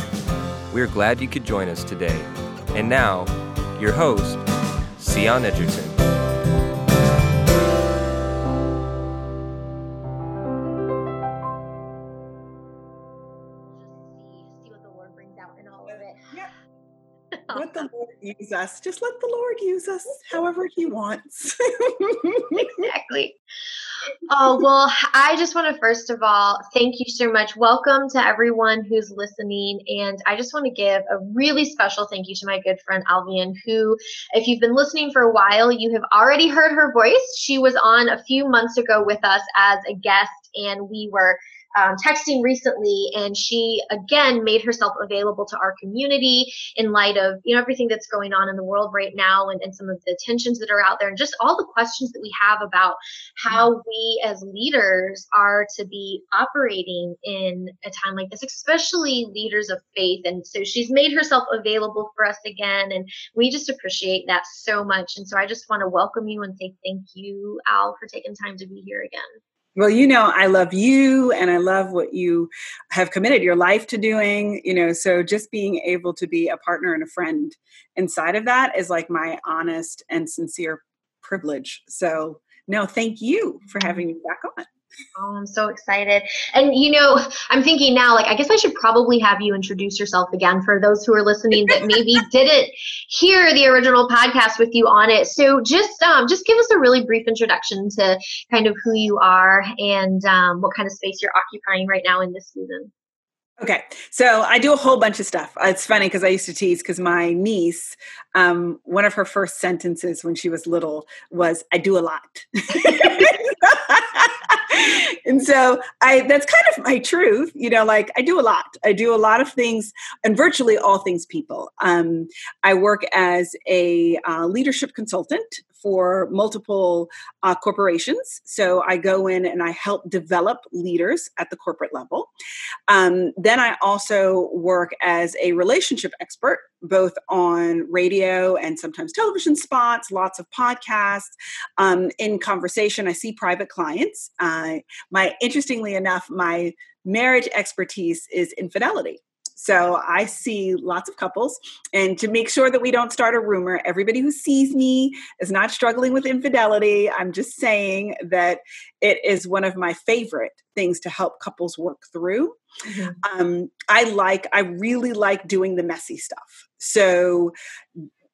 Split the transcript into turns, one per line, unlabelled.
We're glad you could join us today. And now, your host, Sion Edgerton.
Use us. Just let the Lord use us however He wants.
exactly. Oh, well, I just want to first of all thank you so much. Welcome to everyone who's listening. And I just want to give a really special thank you to my good friend Alvian, who, if you've been listening for a while, you have already heard her voice. She was on a few months ago with us as a guest, and we were um, texting recently, and she again made herself available to our community in light of you know everything that's going on in the world right now, and, and some of the tensions that are out there, and just all the questions that we have about how we as leaders are to be operating in a time like this, especially leaders of faith. And so she's made herself available for us again, and we just appreciate that so much. And so I just want to welcome you and say thank you, Al, for taking time to be here again.
Well, you know, I love you and I love what you have committed your life to doing, you know, so just being able to be a partner and a friend inside of that is like my honest and sincere privilege. So, no, thank you for having me back on.
Oh, I'm so excited. And you know, I'm thinking now, like, I guess I should probably have you introduce yourself again for those who are listening that maybe didn't hear the original podcast with you on it. So just um, just give us a really brief introduction to kind of who you are and um, what kind of space you're occupying right now in this season.
Okay, so I do a whole bunch of stuff. It's funny because I used to tease because my niece, um, one of her first sentences when she was little was, "I do a lot." and so I that's kind of my truth, you know, like I do a lot. I do a lot of things and virtually all things people. Um, I work as a uh, leadership consultant for multiple uh, corporations. So I go in and I help develop leaders at the corporate level. Um, then I also work as a relationship expert, both on radio and sometimes television spots, lots of podcasts. Um, in conversation, I see private clients. Uh, my interestingly enough, my marriage expertise is infidelity. So I see lots of couples. And to make sure that we don't start a rumor, everybody who sees me is not struggling with infidelity. I'm just saying that it is one of my favorite things to help couples work through. Mm-hmm. Um, I like, I really like doing the messy stuff. So